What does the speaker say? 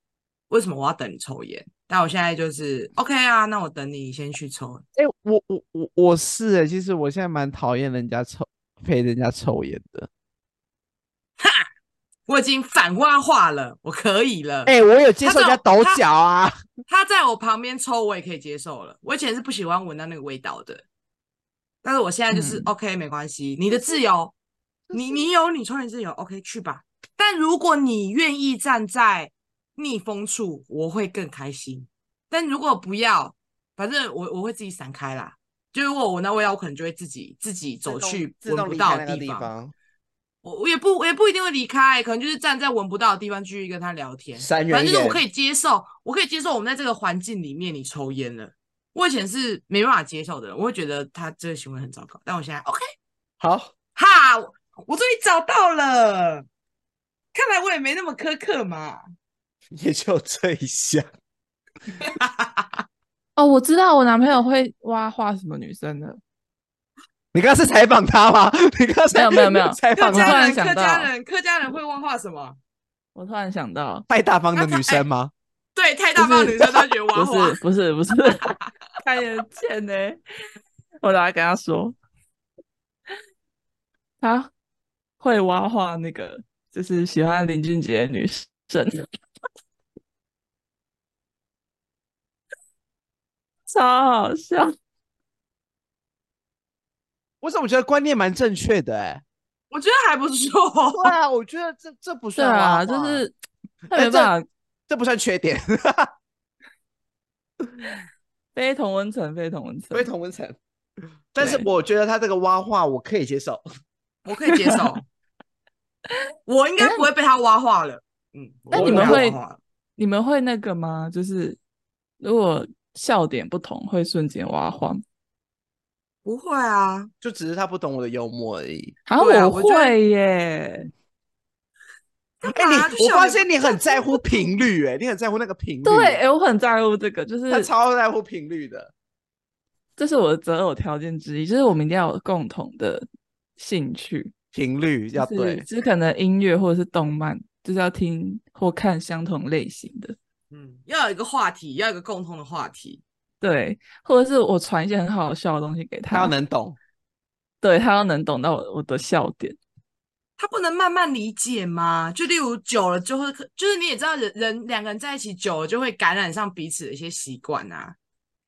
为什么我要等你抽烟？但我现在就是 OK 啊，那我等你先去抽。哎、我我我我是哎、其实我现在蛮讨厌人家抽陪人家抽烟的。我已经反挖话了，我可以了。 哎、我有接他受人这家种抖他脚啊，他在我旁边抽，我也可以接受了。我以前是不喜欢闻到那个味道的，但是我现在就是、嗯 OK，没关系，你的自由，就是你你有你抽你自由，OK 去吧。但如果你愿意站在逆风处，我会更开心。但如果不要，反正我我会自己闪开啦。就如果我闻到味道，我可能就会自己自己 走去自闻动不离开到的那个地方。方，我我也不我也不一定会离开，可能就是站在闻不到的地方继续跟他聊天。三反元正就是我眼可以接受，我可以接受我们在这个环境里面你抽烟了。我以前是没办法接受的人，我会觉得他这个行为很糟糕。但我现在 OK，好， 哈，我我终于找到了，看来我也没那么苛刻嘛。也就这一项。哦，我知道我男朋友会挖话什么女生的，你刚刚是采访他吗？ 你刚刚没有没有没有采客访他突家然人，想客到家人，客家人会问话什么？我突然想到，太大方的他女他哎生吗？对，太大方的女生都会觉得 哇不哇是。不是不是，看得见呢、我等下跟他说，他会挖话那个，就是喜欢林俊杰的女生， 超好笑。我怎么觉得观念蛮正确的、哎，我觉得还不 错，对啊，我觉得这这不对算啊，挖就话是他哎没这办法，这不算缺点，非同温层，非同温层，非 同温层。但是对我觉得他这个挖话我可以接受，我可以接受。我应该不会被他挖化了。嗯，那我你不们被他会挖化了你们会那个吗？就是如果笑点不同，会瞬间挖话吗。不会啊？就只是他不懂我的幽默而已。好对啊像我觉得会耶，干哎、嘛？啊就你我笑发也现不你很在乎频率、哎，你很在乎那个频率，对，哎，我很在乎这个，就是嗯他超在乎频率的。这是我的择偶条件之一，就是我们一定要有共同的兴趣，频率要就是对，就是可能音乐或者是动漫，就是要听或看相同类型的，嗯，要有一个话题，要有一个共同的话题。对，或者是我传一些很好笑的东西给他他，要能懂。对他要能懂到我我的笑点，他不能慢慢理解吗？就例如久了就会，就是你也知道人，人两个人在一起久了就会感染上彼此的一些习惯啊。